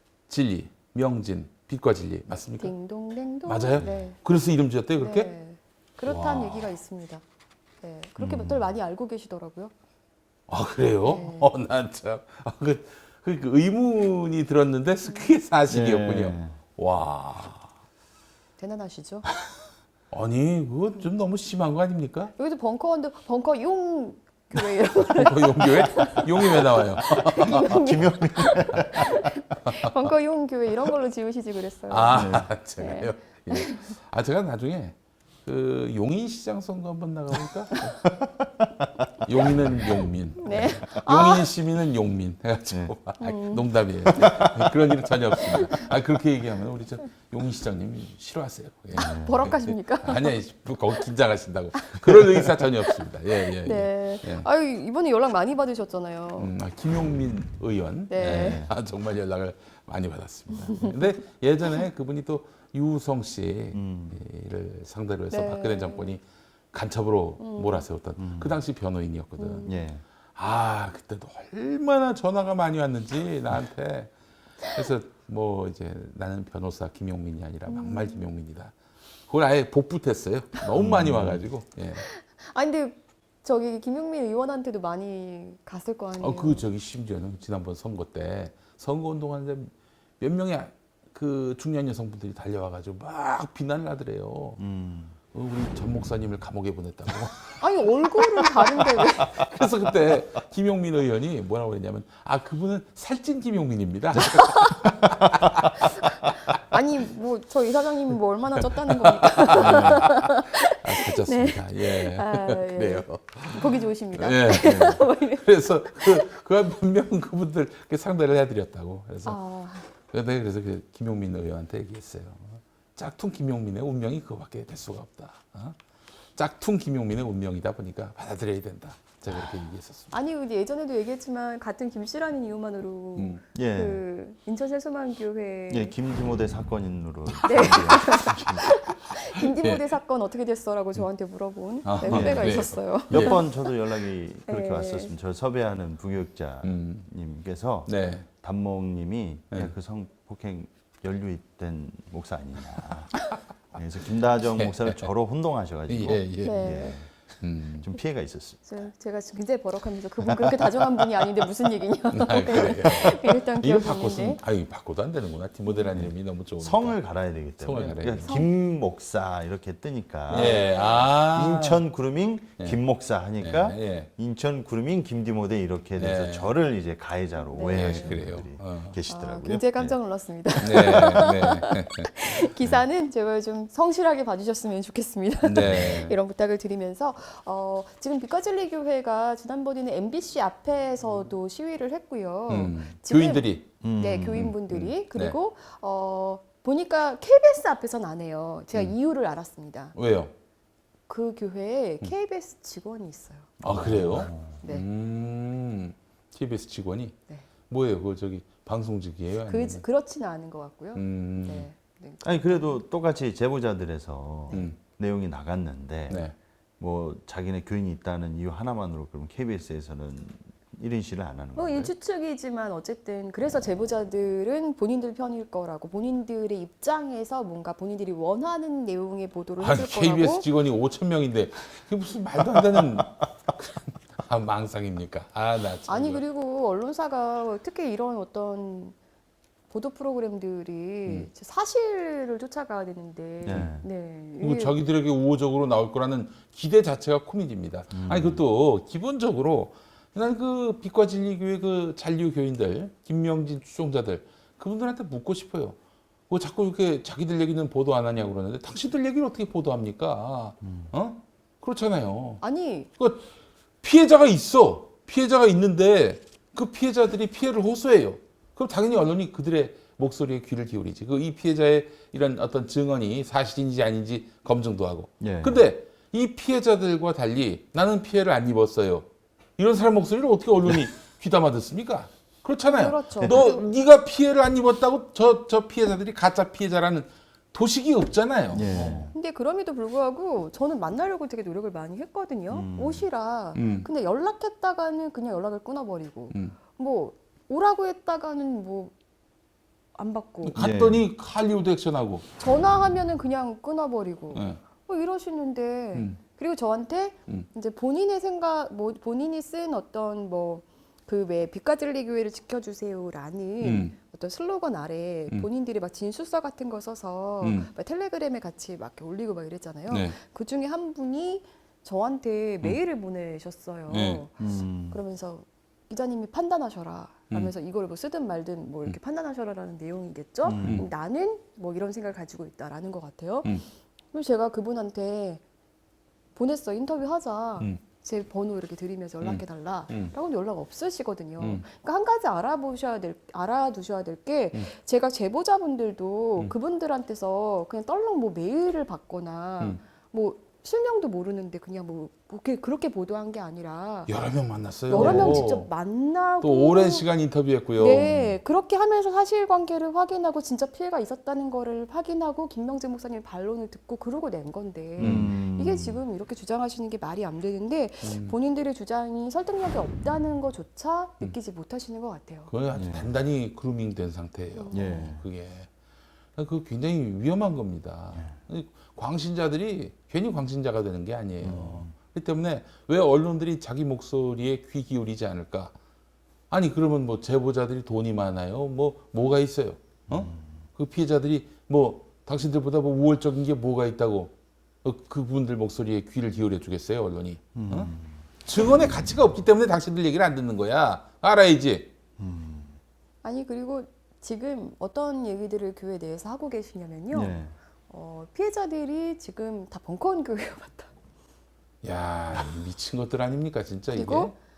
진리, 명진, 빛과 진리 맞습니까? 딩동댕동. 맞아요? 네. 그래서 이름 지었대요 그렇게? 네. 그렇다는 와. 얘기가 있습니다. 네. 그렇게 음. 들 많이 알고 계시더라고요. 아 그래요? 네. 어, 난 참. 아, 그, 그, 그 의문이 들었는데 그게 사실이었군요. 예. 와. 대단하시죠? 아니 그거 좀 너무 심한 거 아닙니까? 여기도 벙커 원도 벙커 용 교회 이런 벙커 용교회? 용이 왜 나와요? 김영민. 벙커 용 교회 이런 걸로 지으시지 그랬어요. 아 네. 제가요. 예. 아 제가 나중에 그 용인 시장 선거 한번 나가볼까? 용인은 용민, 네. 용인 시민은 용민 해가지고 아, 음. 농담이에요. 그런 일은 전혀 없습니다. 아 그렇게 얘기하면 우리 저 용인 시장님이 싫어하세요. 예. 버럭하십니까? 아니야, 거기 긴장하신다고. 그럴 의사 전혀 없습니다. 예, 예, 예. 네. 예. 아유 이번에 연락 많이 받으셨잖아요. 음, 아, 김용민 의원. 네. 예, 아, 정말 연락을 많이 받았습니다. 근데 예전에 그분이 또 유성 씨를 음. 상대로 해서 네. 박근혜 정권이 간첩으로 몰아세웠던 그 당시 변호인이었거든. 음. 예. 아, 그때도 얼마나 전화가 많이 왔는지 나한테. 그래서 뭐 이제 나는 변호사 김용민이 아니라 막말 김용민이다. 그걸 아예 복붙했어요. 너무 많이 와가지고. 예. 아 근데 저기 김용민 의원한테도 많이 갔을 거 아니에요. 어, 그 저기 심지어는 지난번 선거 때 선거 운동하는데 몇 명의 그 중년 여성분들이 달려와가지고 막 비난을 하더래요. 음. 어, 우리 전 목사님을 감옥에 보냈다고. 아니 얼굴은 다른데 왜? 그래서 그때 김용민 의원이 뭐라고 그랬냐면 아 그분은 살찐 김용민입니다. 아니 뭐 저 이사장님이 뭐 얼마나 쪘다는 겁니까? 아, 그렇습니다. 예. 아, 예. 그래요. 보기 좋으십니다. 예. 예. 그래서 그그몇명 그분들 그 상대를 해드렸다고. 그래서 아, 그래서 그 김용민 의원한테 얘기했어요. 짝퉁 김용민의 운명이 그거밖에 될 수가 없다. 어? 짝퉁 김용민의 운명이다 보니까 받아들여야 된다. 제가 그렇게 얘기했었습니다. 아니 근데 예전에도 얘기했지만 같은 김 씨라는 이유만으로 음. 예. 그 인천 세수만 교회 예, 김디모대 사건인으로. 네. 김디모대 사건 어떻게 됐어라고 저한테 물어본 아, 네, 후배가 네. 있었어요. 예. 몇번 저도 연락이 그렇게 네. 왔었습니다. 저 섭외하는 음. 부교육자님께서 네. 담목님이 네. 야, 그 성폭행 연루된 목사 아니냐. 그래서 김다정 예. 목사를 저로 혼동하셔가지고 예, 예. 네. 음. 좀 피해가 있었습니다. 저- 제가 지금 굉장히 버럭하면서 그분 그렇게 다정한 분이 아닌데 무슨 얘기냐 아, 그래요. 이랬던 이름 기억이 바꿨으면 있는데 아니 바꿔도 안 되는구나. 디모데라는 이름이 너무 좋으니까. 성을 갈아야 되기 때문에 성을 갈아야 그러니까. 김 목사 이렇게 뜨니까 예. 아. 인천 구루밍 예. 김 목사 하니까 예, 예. 인천 구루밍 김디모데 이렇게 돼서 예. 저를 이제 가해자로 네. 오해하시는 그래요. 분들이 어. 아, 계시더라고요. 굉장히 깜짝 놀랐습니다. 네. 네. 기사는 제발 좀 성실하게 봐주셨으면 좋겠습니다. 네. 이런 부탁을 드리면서 어, 지금 빛과진리 교회가 지난번에는 MBC 앞에서도 시위를 했고요. 음. 지금- 교인들이 음, 네, 음, 교인분들이 음. 그리고 어, 보니까 KBS 앞에서는 안 해요. 제가 음. 이유를 알았습니다. 왜요? 그 교회에 KBS 직원이 있어요. 아 그래요? 네. 음. TBS 직원이 네. 뭐예요? 그 저기 방송직이에요? 그, 아니면? 그렇지는 않은 것 같고요. 음. 네. 네. 아니 그래도 똑같이 제보자들에서 음. 내용이 나갔는데 네. 뭐 자기네 교인이 있다는 이유 하나만으로 그럼 KBS에서는 1인 시를 안 하는 뭐 거예요? 이 추측이지만 어쨌든 그래서 제보자들은 본인들 편일 거라고 본인들의 입장에서 뭔가 본인들이 원하는 내용의 보도를 아니 해줄 KBS 거라고 직원이 5천 명인데 그게 무슨 말도 안 되는 아, 망상입니까? 아 나 참. 아니 그리고 언론사가 특히 이런 어떤 보도 프로그램들이 음. 사실을 쫓아가야 되는데 네. 네. 뭐 이게 자기들에게 우호적으로 나올 거라는 기대 자체가 코미디입니다. 아니 그것도 기본적으로 난 그 빛과 진리 교회 그 잔류 교인들 김명진 추종자들 그분들한테 묻고 싶어요. 뭐 자꾸 이렇게 자기들 얘기는 보도 안 하냐고 그러는데 당신들 얘기를 어떻게 보도합니까? 어? 그렇잖아요. 아니 그 피해자가 있어. 피해자가 있는데 그 피해자들이 피해를 호소해요. 그럼 당연히 언론이 그들의 목소리에 귀를 기울이지. 그 이 피해자의 이런 어떤 증언이 사실인지 아닌지 검증도 하고. 예. 근데 이 피해자들과 달리 나는 피해를 안 입었어요. 이런 사람 목소리를 어떻게 언론이 귀담아 듣습니까? 그렇잖아요. 그렇죠. 너 네가 피해를 안 입었다고 저 저 피해자들이 가짜 피해자라는 도식이 없잖아요. 예. 근데 그럼에도 불구하고 저는 만나려고 되게 노력을 많이 했거든요. 오시라. 음. 근데 연락했다가는 그냥 연락을 끊어버리고 음. 뭐 오라고 했다가는 뭐 안 받고 갔더니 할리우드 액션하고. 전화하면은 그냥 끊어버리고 예. 뭐 이러시는데 음. 그리고 저한테 음. 이제 본인의 생각 뭐 본인이 쓴 어떤 뭐 그왜 빛가질리 교회를 지켜주세요라는 음. 어떤 슬로건 아래 음. 본인들이 막 진술서 같은 거 써서 음. 막 텔레그램에 같이 막 이렇게 올리고 막 이랬잖아요. 네. 그 중에 한 분이 저한테 메일을 보내셨어요. 네. 음. 그러면서 기자님이 판단하셔라. 하면서 이걸 뭐 쓰든 말든 뭐 이렇게 판단하셔라라는 내용이겠죠. 음. 나는 뭐 이런 생각을 가지고 있다라는 것 같아요. 음. 그래서 제가 그분한테 보냈어 인터뷰 하자. 음. 제 번호 이렇게 드리면서 연락해 달라. 음. 라고 연락 없으시거든요. 음. 그러니까 한 가지 알아보셔야 될 알아두셔야 될게 음. 제가 제보자분들도 음. 그분들한테서 그냥 떨렁 뭐 메일을 받거나 음. 뭐 실명도 모르는데 그냥 뭐 그렇게 그렇게 보도한 게 아니라 여러 명 만났어요. 여러 명 직접 만나고 또 오랜 시간 인터뷰했고요. 네 그렇게 하면서 사실관계를 확인하고 진짜 피해가 있었다는 거를 확인하고 김명재 목사님 반론을 듣고 그러고 낸 건데 음. 이게 지금 이렇게 주장하시는 게 말이 안 되는데 음. 본인들의 주장이 설득력이 없다는 것조차 느끼지 못하시는 것 같아요. 그건 아주 예. 단단히 그루밍된 상태예요. 예. 그게 그 굉장히 위험한 겁니다. 광신자들이 괜히 광신자가 되는 게 아니에요. 그렇기 때문에 왜 언론들이 자기 목소리에 귀 기울이지 않을까? 아니 그러면 뭐 제보자들이 돈이 많아요. 뭐 뭐가 있어요? 어? 그 피해자들이 뭐 당신들보다 뭐 우월적인 게 뭐가 있다고 어, 그분들 목소리에 귀를 기울여 주겠어요 언론이? 어? 증언의 가치가 없기 때문에 당신들 얘기를 안 듣는 거야. 알아야지. 아니 그리고 지금 어떤 얘기들을 교회 내에서 하고 계시냐면요. 예. 어, 피해자들이 지금 다 벙커원 교회가 맞다. 야 미친 것들 아닙니까 진짜 그리고 이게?